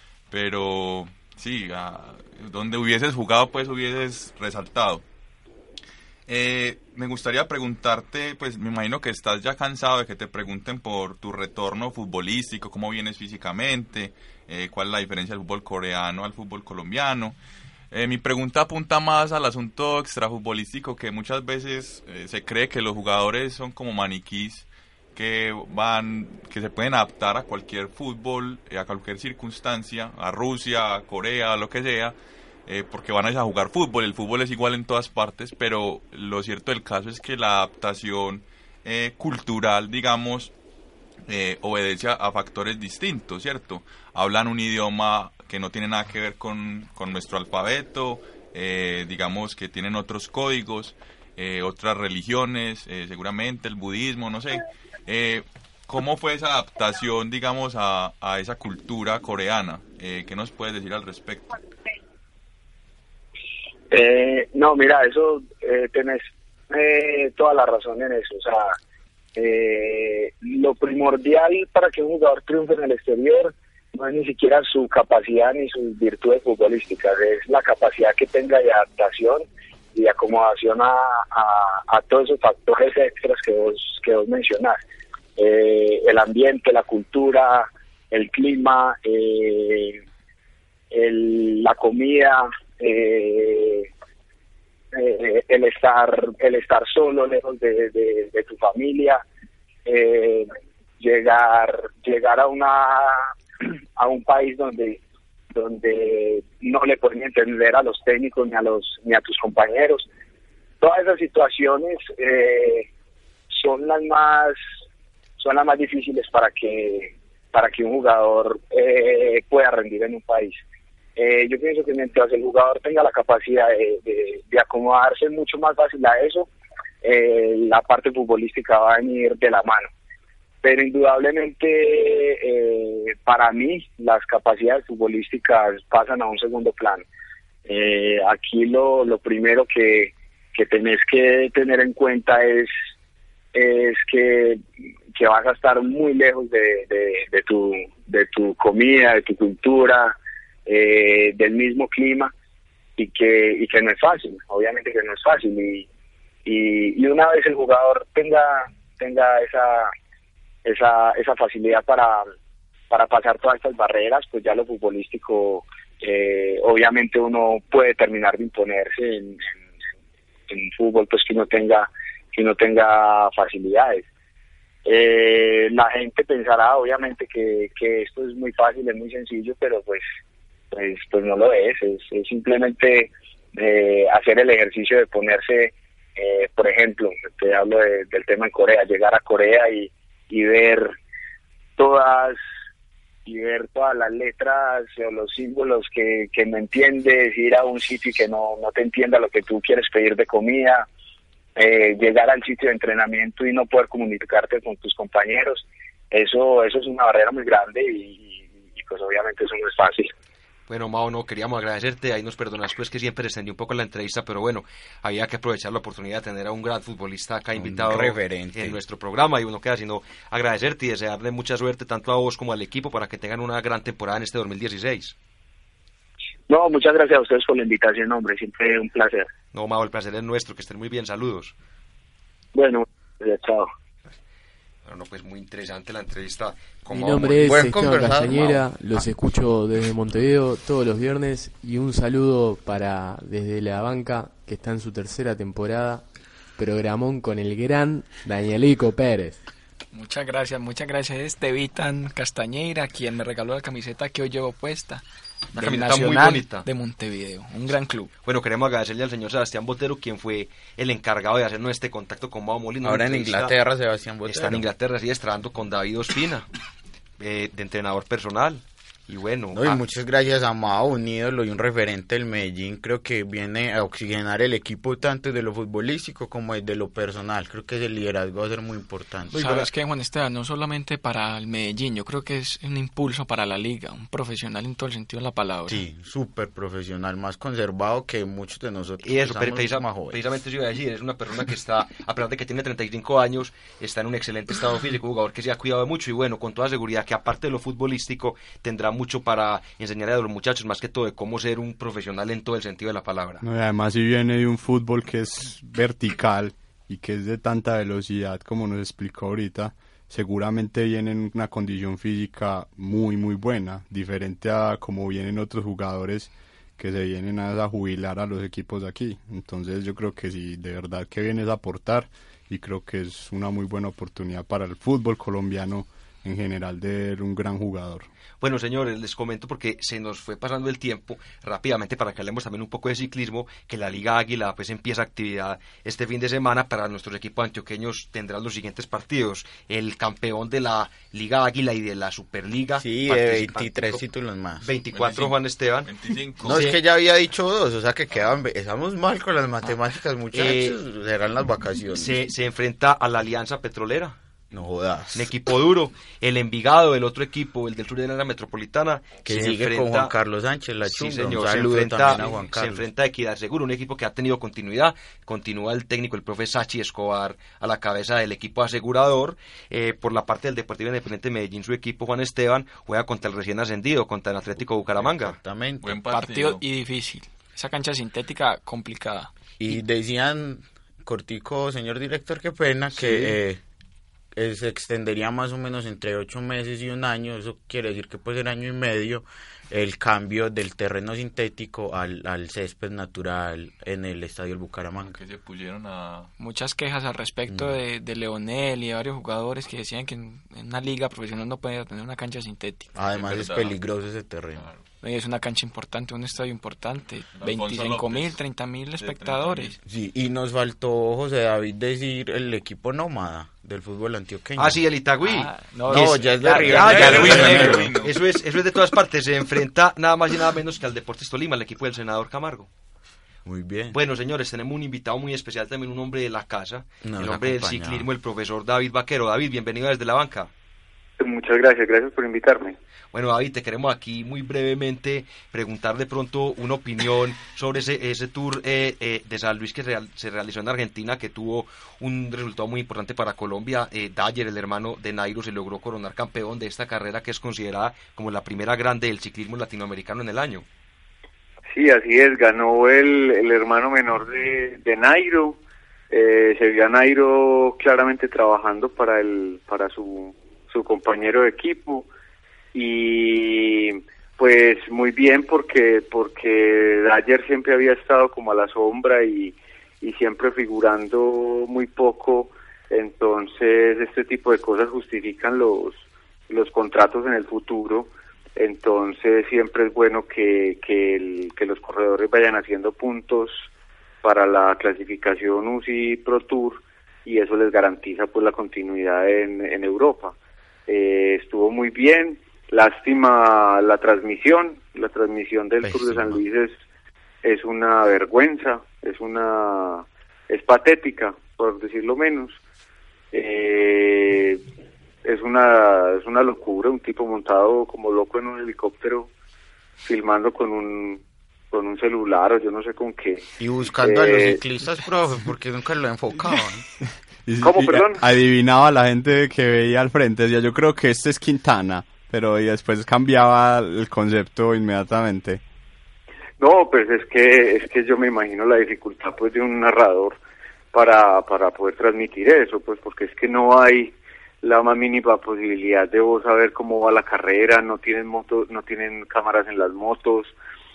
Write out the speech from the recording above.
pero sí, donde hubieses jugado pues hubieses resaltado. Eh, me gustaría preguntarte, pues me imagino que estás ya cansado de que te pregunten por tu retorno futbolístico, cómo vienes físicamente, eh, cuál es la diferencia del fútbol coreano al fútbol colombiano. Eh, mi pregunta apunta más al asunto extrafutbolístico, que muchas veces se cree que los jugadores son como maniquís que van, que se pueden adaptar a cualquier fútbol, a cualquier circunstancia, a Rusia, a Corea, a lo que sea eh, porque van a jugar fútbol, el fútbol es igual en todas partes, pero lo cierto del caso es que la adaptación eh, cultural, digamos, eh, obedece a, factores distintos, ¿cierto? Hablan un idioma que no tiene nada que ver con, nuestro alfabeto, eh, digamos que tienen otros códigos, eh, otras religiones, seguramente el budismo, no sé. ¿Cómo fue esa adaptación, digamos, a, a esa cultura coreana? ¿Qué nos puedes decir al respecto? no, mira, eso tenés toda la razón en eso. O sea, eh, lo primordial para que un jugador triunfe en el exterior no es ni siquiera su capacidad ni sus virtudes futbolísticas, es la capacidad que tenga de adaptación y de acomodación a, a, todos esos factores extras que vos, que vos mencionás. Eh, el ambiente, la cultura, el clima, eh, el, la comida, eh, eh, el estar el estar solo lejos de, de, tu familia eh, llegar llegar a una a un país donde donde no le pueden entender a los técnicos ni a los ni a tus compañeros todas esas situaciones eh, son las más son las más difíciles para que para que un jugador pueda rendir en un país eh, yo pienso que mientras el jugador tenga la capacidad de, acomodarse mucho más fácil a eso, eh, la parte futbolística va a venir de la mano. Pero indudablemente eh, para mí las capacidades futbolísticas pasan a un segundo plano. aquí lo, lo primero que, que tenés que tener en cuenta es, es que, que vas a estar muy lejos de, de, tu, de tu comida, de tu cultura, eh, del mismo clima y que, y que no es fácil, obviamente que no es fácil. Y, y, una vez el jugador tenga, tenga esa, esa, esa facilidad para, para pasar todas estas barreras, pues ya lo futbolístico, eh, obviamente uno puede terminar de imponerse en, en, fútbol, pues que no tenga, que no tenga facilidades. Eh, la gente pensará obviamente que, que esto es muy fácil, es muy sencillo, pero pues pues, pues no lo es, es, simplemente eh, hacer el ejercicio de ponerse, eh, por ejemplo, te hablo del tema en Corea, llegar a Corea y, y ver todas y ver todas las letras o los símbolos que, que no entiendes, ir a un sitio y que no, no te entienda lo que tú quieres pedir de comida, eh, llegar al sitio de entrenamiento y no poder comunicarte con tus compañeros, eso, eso es una barrera muy grande y, y pues obviamente eso no es fácil. Bueno, Mao, no queríamos agradecerte, ahí nos perdonas pues que siempre extendí un poco la entrevista, pero bueno, había que aprovechar la oportunidad de tener a un gran futbolista acá invitado en nuestro programa y uno queda sino agradecerte y desearle mucha suerte tanto a vos como al equipo para que tengan una gran temporada en este 2016. No, muchas gracias a ustedes por la invitación, hombre, siempre un placer. No, Mao, el placer es nuestro, que estén muy bien, saludos. Bueno, chao. Bueno, pues muy interesante la entrevista. Mi nombre es Esteban Castañera, los escucho desde Montevideo todos los viernes y un saludo para desde la banca que está en su tercera temporada, programón con el gran Danielico Pérez. Muchas gracias, muchas gracias Estevitan Castañeira, quien me regaló la camiseta que hoy llevo puesta. Una camiseta muy bonita. de Montevideo, un gran club. Bueno, queremos agradecerle al señor Sebastián Botero, quien fue el encargado de hacernos este contacto con Mau Molina. Ahora en Inglaterra, Sebastián Botero. Está en Inglaterra, sí, trabajando con David Ospina, eh, de entrenador personal. Y bueno. y ah, muchas gracias a Mao, un ídolo y un referente del Medellín. Creo que viene a oxigenar el equipo tanto de lo futbolístico como de lo personal. Creo que el liderazgo va a ser muy importante. Sabes que Juan Esteban, no solamente para el Medellín, yo creo que es un impulso para la liga, un profesional en todo el sentido de la palabra. Sí, súper profesional, más conservado que muchos de nosotros. Y eso, precisamente eso iba a decir, es una persona que está, a pesar de que tiene 35 años, está en un excelente estado físico, un jugador que se ha cuidado mucho y bueno, con toda seguridad que aparte de lo futbolístico tendrá mucho para enseñarle a los muchachos más que todo de cómo ser un profesional en todo el sentido de la palabra. además si viene de un fútbol que es vertical y que es de tanta velocidad como nos explicó ahorita, seguramente viene en una condición física muy muy buena, diferente a como vienen otros jugadores que se vienen a, jubilar a los equipos de aquí. Entonces yo creo que si de verdad que vienes a aportar y creo que es una muy buena oportunidad para el fútbol colombiano en general de un gran jugador. Bueno, señores, les comento porque se nos fue pasando el tiempo rápidamente para que hablemos también un poco de ciclismo, que la Liga Águila pues empieza actividad este fin de semana para nuestros equipos antioqueños tendrán los siguientes partidos. El campeón de la Liga Águila y de la Superliga. Sí, de 23 títulos más. 24 Juan Esteban. No, es que ya había dicho dos, o sea que quedan, estamos mal con las matemáticas, muchachos, eh, serán las vacaciones. Se, se enfrenta a la Alianza Petrolera. No jodas. Un equipo duro. El Envigado, el otro equipo, el del sur de la metropolitana. Que se sigue con Juan Carlos Sánchez, la chunga. Sí, señor. Se enfrenta, a Juan se enfrenta a Equidad Seguro, un equipo que ha tenido continuidad. Continúa el técnico, el profe Sachi Escobar, a la cabeza del equipo asegurador. Eh, por la parte del Deportivo Independiente de Medellín, su equipo, Juan Esteban, juega contra el recién ascendido, contra el Atlético Bucaramanga. Exactamente. Buen partido. y difícil. Esa cancha sintética complicada. Y decían, cortico, señor director, qué pena, que... Eh, se extendería más o menos entre ocho meses y un año, eso quiere decir que puede ser año y medio, el cambio del terreno sintético al, al césped natural en el estadio del Bucaramanga. Que se pusieron a... Muchas quejas al respecto mm. de, de, Leonel y de varios jugadores que decían que en, una liga profesional no puede tener una cancha sintética. Además es, peligroso ese terreno. Es una cancha importante, un estadio importante. 25 mil, 30 mil espectadores. Sí, y nos faltó, José David, decir el equipo nómada del fútbol antioqueño. Ah, sí, el Itagüí. Ah, no, ya es de arriba. Eso es, eso es de todas partes. Se enfrenta nada más y nada menos que al Deportes Tolima, el equipo del senador Camargo. Muy bien. Bueno, señores, tenemos un invitado muy especial, también un hombre de la casa, el hombre del ciclismo, el profesor David Vaquero. David, bienvenido desde la banca. Muchas gracias, gracias por invitarme. Bueno, David, te queremos aquí muy brevemente preguntar de pronto una opinión sobre ese, ese tour eh, eh, de San Luis que se realizó en Argentina, que tuvo un resultado muy importante para Colombia. Eh, el hermano de Nairo, se logró coronar campeón de esta carrera que es considerada como la primera grande del ciclismo latinoamericano en el año. Sí, así es, ganó el, el hermano menor de, Nairo. Eh, se vio Nairo claramente trabajando para, el, para su su compañero de equipo y pues muy bien porque porque ayer siempre había estado como a la sombra y, y siempre figurando muy poco entonces este tipo de cosas justifican los los contratos en el futuro entonces siempre es bueno que, que, el, que los corredores vayan haciendo puntos para la clasificación UCI Pro Tour y eso les garantiza pues la continuidad en, en Europa eh, estuvo muy bien. Lástima la transmisión, la transmisión del Tour de San Luis es, es una vergüenza, es una es patética, por decirlo menos. Eh, es una es una locura, un tipo montado como loco en un helicóptero filmando con un con un celular o yo no sé con qué. Y buscando a los eh, ciclistas, profe, porque nunca lo enfocaban. ¿Cómo, perdón? Adivinaba la gente que veía al frente, decía, yo creo que este es Quintana, pero después cambiaba el concepto inmediatamente. No, pues es que es que yo me imagino la dificultad pues de un narrador para para poder transmitir eso, pues porque es que no hay la más mínima posibilidad de vos saber cómo va la carrera, no tienen motos, no tienen cámaras en las motos,